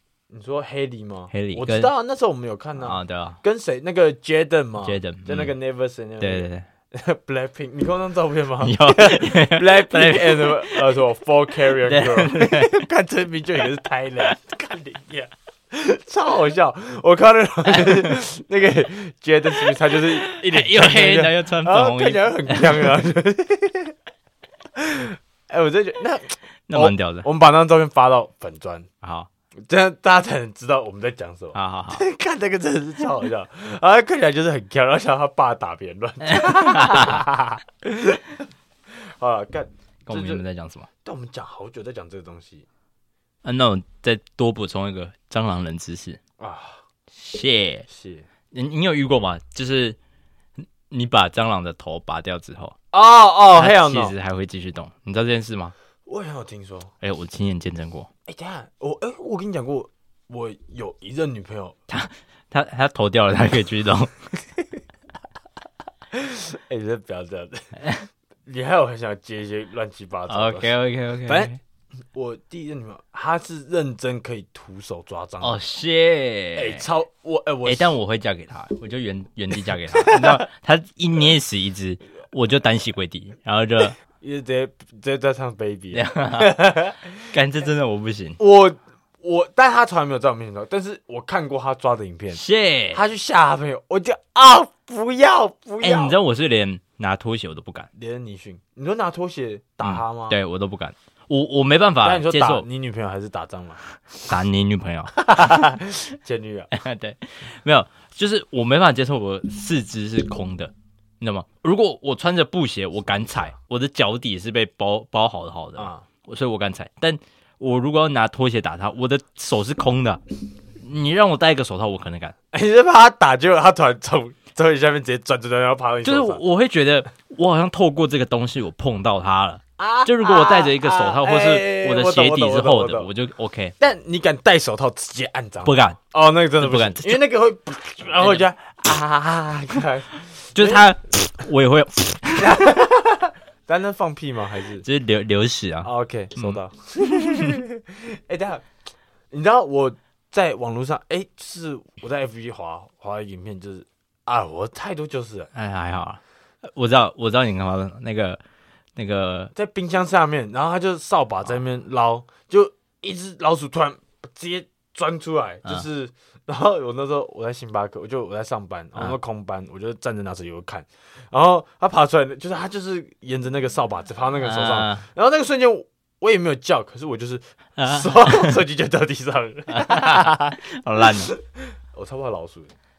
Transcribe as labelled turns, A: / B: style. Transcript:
A: 你说 Haley 吗
B: Hailey
A: 我
B: 跟
A: 知道啊，那时候我们有看到，
B: 啊，对啊，
A: 跟谁？那个 Jaden 嘛
B: Jaden，嗯
A: 就那个 Never Say Never，
B: 对对对，
A: Blackpink，你看过那张照片吗
B: 你要
A: ？Blackpink and 呃什么 Four Carrier
B: 对
A: Girl，看这名就以为是 Thailand，看你呀，超好笑！我看到那个 那个 Jaden Smith，他就是 一 脸
B: 又黑，
A: 的
B: 然后，又穿粉
A: 然后
B: 红
A: 啊看
B: 衣
A: 起
B: 服，
A: 来很香啊。 哎，我真的觉得那
B: 那蛮屌的。
A: 我们把那张照片发到粉砖，
B: 好，
A: 这样大家才能知道我们在讲什么。
B: 好好好，
A: 看那个真的是超好笑，啊，看起来就是很强，然后想他爸打别 人乱讲。好了，干，
B: 跟我们
A: 这
B: 原本在讲什么？
A: 但我们讲好久在讲这个东西
B: 啊，那我再多补充一个蟑螂人知识。
A: 啊，
B: 谢，
A: 是
B: 你你有遇过吗？就是你把蟑螂的头拔掉之后，
A: 哦哦，黑
B: 它
A: 羊
B: 其
A: 呢？
B: 实还会继续动。你知道这件事吗？
A: 我好像有听说，
B: 哎，我亲眼见证过。
A: 哎，等一下，我哎，我跟你讲过，我有一任女朋 友，
B: 它它头掉了，它还可以继 续动。
A: 哎，你不要这样子， 你还有很想接一些乱七八糟的。
B: OK OK OK，
A: 反正我第一任女朋友，她是认真可以徒手抓蟑螂，
B: 哦谢，
A: 哎，超我哎我
B: 哎、但我会嫁给他，我就原原地嫁给他。你知道， 他一捏死一只，我就单膝跪地，然后就，
A: 因为直接直接在唱 baby，
B: 干这真的我不行。
A: 我我，但他从来没有在我面前抓，但是我看过他抓的影片，
B: 谢，
A: 他去吓他朋友，我就啊不要不
B: 哎、
A: 要，
B: 你知道我是连拿拖鞋我都不敢
A: 连尼逊，你说拿拖鞋打啊他吗？
B: 嗯，对我都不敢，我我没办
A: 那
B: 法
A: 你说
B: 啊接
A: 打
B: 受
A: 你女朋友还是打蟑 螂？
B: 打你女朋友。
A: 前女友
B: 对，没有，就是我没办法接受我四肢是空的，你知道吗？如果我穿着布鞋，我敢踩，我的脚底是被包包好的好的，
A: 啊，
B: 我所以我敢踩。但我如果要拿拖鞋打他，我的手是空的。你让我戴一个手套，我可能敢。
A: 你是怕他打，结果他突然从从你下面直接转转转，然后爬到你手
B: 就是
A: 上
B: 我我会觉得，我好像透过这个东西，我碰到它了。
A: 啊
B: 就如果我戴着一个手套，
A: 啊
B: 或
A: 哎
B: 是我的
A: 懂
B: 鞋底
A: 懂
B: 是
A: 懂
B: 厚
A: 懂
B: 的，我就 OK，
A: 但你敢戴手套直接按蟑螂？
B: 不敢。
A: 哦，那个真的
B: 不敢
A: 行因为那 个会，然后我就啊啊，看
B: 就是它，我也会
A: 丹丹放屁吗？还 是
B: 就是流流血啊。
A: 啊 OK，收到。 哎、等一下，你知道我在网络上，哎、就是我在 FB 滑滑影片，就是啊，我态度就是
B: 哎，还好啊。我知道，我知道你干嘛的，那个那个
A: 在冰箱下面，然后他就扫把在那
B: 啊
A: 边捞，就一只老鼠突然直接钻出来，就
B: 嗯
A: 是， 然后我那时候我在星巴克，我就我在上班，然后
B: 嗯
A: 那空班，我就站着拿手机我就看，然后他爬出来，就是他就是沿着那个扫把只爬到那
B: 那
A: 个手上，然后那个瞬间我我也没有叫，可是我就是
B: 啊
A: 手手机就掉地上了。
B: 好烂哦，
A: 我超怕老鼠的。